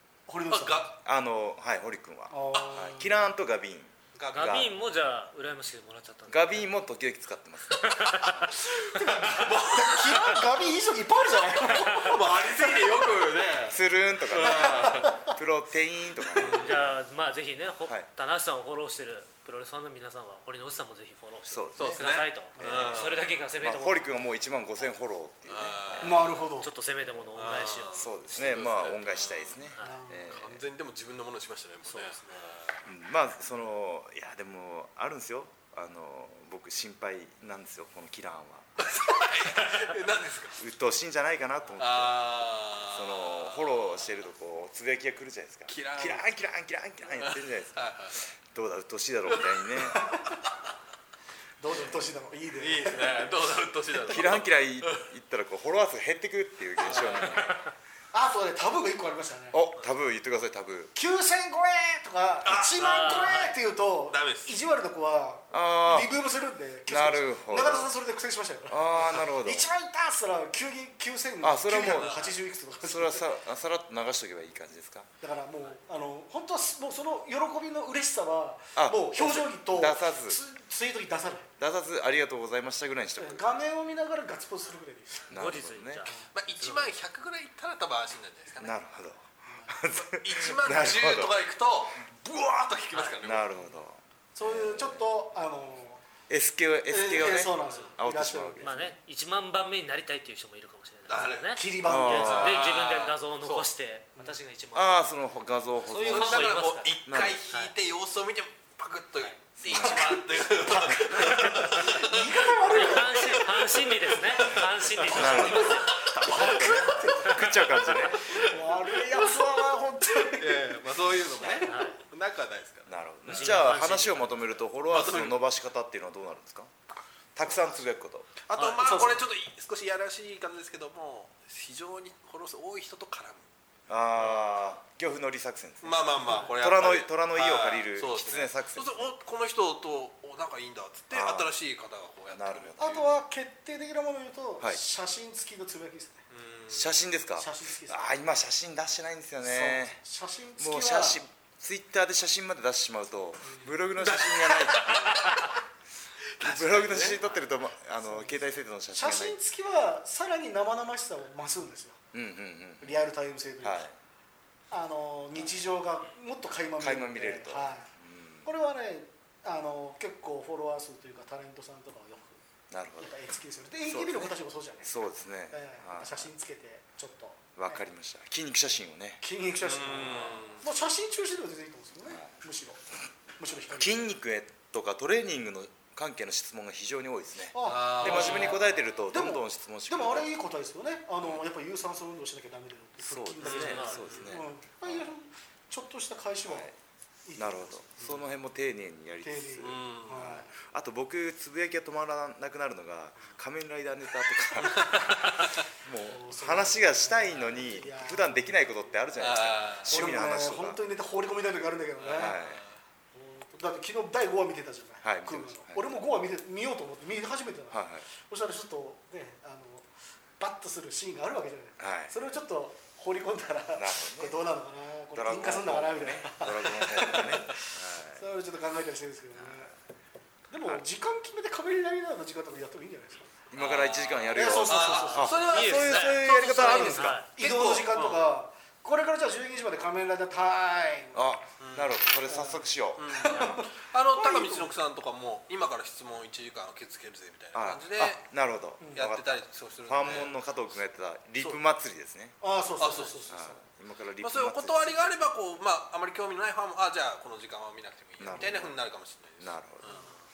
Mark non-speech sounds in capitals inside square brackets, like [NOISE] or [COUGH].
堀ま内あさんあのはい堀君は、あはい、キランとガビーンががガビーンもじゃあ羨ましくてもらっちゃったんでガビーンも時々使って [LAUGHS] ますキラーガビいい人いっぱいあるじゃないまあありすぎてよくねスルーンとか、ね、プロテインとか、ね、じゃあまあぜひね、ほはい田中さんをフォローしてるプロレスファンの皆さんは堀之内さんもぜひフォローしてそうですそねうですくねださいと、うんそれだけが攻まめあ、たもの、堀君はもう1万5000フォローっていうねあー [LAUGHS] なるほどちょっと攻めたものを恩返しをそうですねまあ恩返ししたいですね、え完全にでも自分のものにしましたねもうねそうですねーうんまあそのいやでもあるんですよあの僕心配なんですよこのキランはえ何ですか鬱陶しいんじゃないかなと思ってあそのフォローしてるとこうつぶやきが来るじゃないですかキラーンキラーンキラーンキラーンキラーン言ってるじゃないですかはいどうだ鬱陶しいだろうみた [LAUGHS] いにねどうぞどうしだろういいでいいですねどうなる年だろうキラーンキラーン言ったらこうフォロワー数が減ってくっていう現象にあとねタブーが1個ありましたねおタブー言ってくださいタブー9500円とか1万これって言うとダメです意地悪な子はあリブームするんで気をつけてなるほど中田さんそれで苦戦しましたよあああなるほど一番いったっつったら急に9980あそれはもういくつとかそれはささらっと流しとけばいい感じですかだからもうあの本当はすもうその喜びの嬉しさはあもう表情にと出さずツツイートに出さない出さずありがとうございましたぐらいにしとく画面を見ながらガッツポーズするぐらいでいいですな後るほ日どねじゃあまあ、1万100ぐらいいったら多分安心なんじゃないですかねなるほ1万10とかいくとブワーッと引きますかどならねるほどそういうちょっとあの S 系は S 系をねえーそうなんです煽よってしまうわけまあね1万番目になりたいっていう人もいるかもしれないですよ切りね板みたいあなで自分で画像を残して私が1万ああその画像保存そういうだ話からもう1回引いて様子を見てパクッと1万という半身半身理ですね半身理となるしてほど食っちゃう感じね悪いやつは本当にええまあそう [LAUGHS] いうのもね中はないですからなるほどじゃあ話をまとめるとフォロワー数の伸ばし方っていうのはどうなるんですかたくさんつぶやくことあとはいまあそうこそうれちょっと少しやらしい感じですけども非常にフォロー数多い人と絡むああ漁夫の利作戦ですねまあまあまあこれ虎のやっぱり虎の家を借りるはいそうですね狐作戦そうするとおこの人とお仲いいんだっつってあー新しい方がこうやってなるほあとは決定的なものを言うと、はい写真付きのつぶやきですね写真ですか写真付きですああ今写真出してないんですよねそう写真付きはもう写真ツイッターで写真まで出してしまうとブログの写真 [LAUGHS] がないブログの写真撮ってるとまあの携帯制度の写真写がない真付きはさらに生々しさを増すんですようんうんうんリアルタイム性というか、はいあの日常がもっと垣間見れるんで垣間見れるとはいこれはねあの結構フォロワー数というかタレントさんとかはよくなるほどやっぱ絵付きですよねそうでで AKB すねの子たちもそうじゃないですか、そうですねええはい写真つけてちょっとわかりました筋肉写真をね筋肉写真まあ写真中心でも全然いいと思うんですけどね、むしろむしろ光筋肉へとかトレーニングの関係の質問が非常に多いですねあで真面目に答えてるとでどもんどん質問してでくるもあれいい答えですよねあのやっぱ有酸素運動しなきゃダメだよってそうですね腹筋だけじゃなくてそうですねうん、ああいうちょっとした返しは、はいいいとな思るほいまどすその辺も丁寧にやりつつ丁寧にはいあと僕つぶやきが止まらなくなるのが仮面ライダーネタとかもう話がしたいのにいやー普段できないことってあるじゃないですか趣味の話俺ともね、本か当にネタ放り込みたい時あるんだけどね、はいだって昨日第5話見てたじゃない、はい見てましたクールの俺も5話見て見ようと思って見始めてたの、はいはいそしたらちょっとねあのバッとするシーンがあるわけじゃない、はいそれをちょっと放り込んだらるほこれどうなのかドなラこれゴン引火すんだかなみたいな、ドラゴンボールねそれをちょっと考えたりしてるんですけどね、でも時間決めて壁になりながらの時間とかやってもいいんじゃないですか今から1時間やるよいやそうそうあそれはいいそうですねいそういうやうり方あるんですかはい移動の時間とか、これからじゃあ12時まで仮面ライダータイムあなるほどそれ早速しようあの高道の奥さんとかも今から質問1時間受け付けるぜみたいあな感じであなるほどやってたりわかそうするんっでたファンモンの加藤君がやってたリップ祭りですねああそうそうあそそううそうそうそうはい今からリップまあ、祭そうりいうお断りがあればこう、まあ、あまり興味のないファンもあじゃあこの時間は見なくてもいいよみたいなふうになるかもしれななるいですほど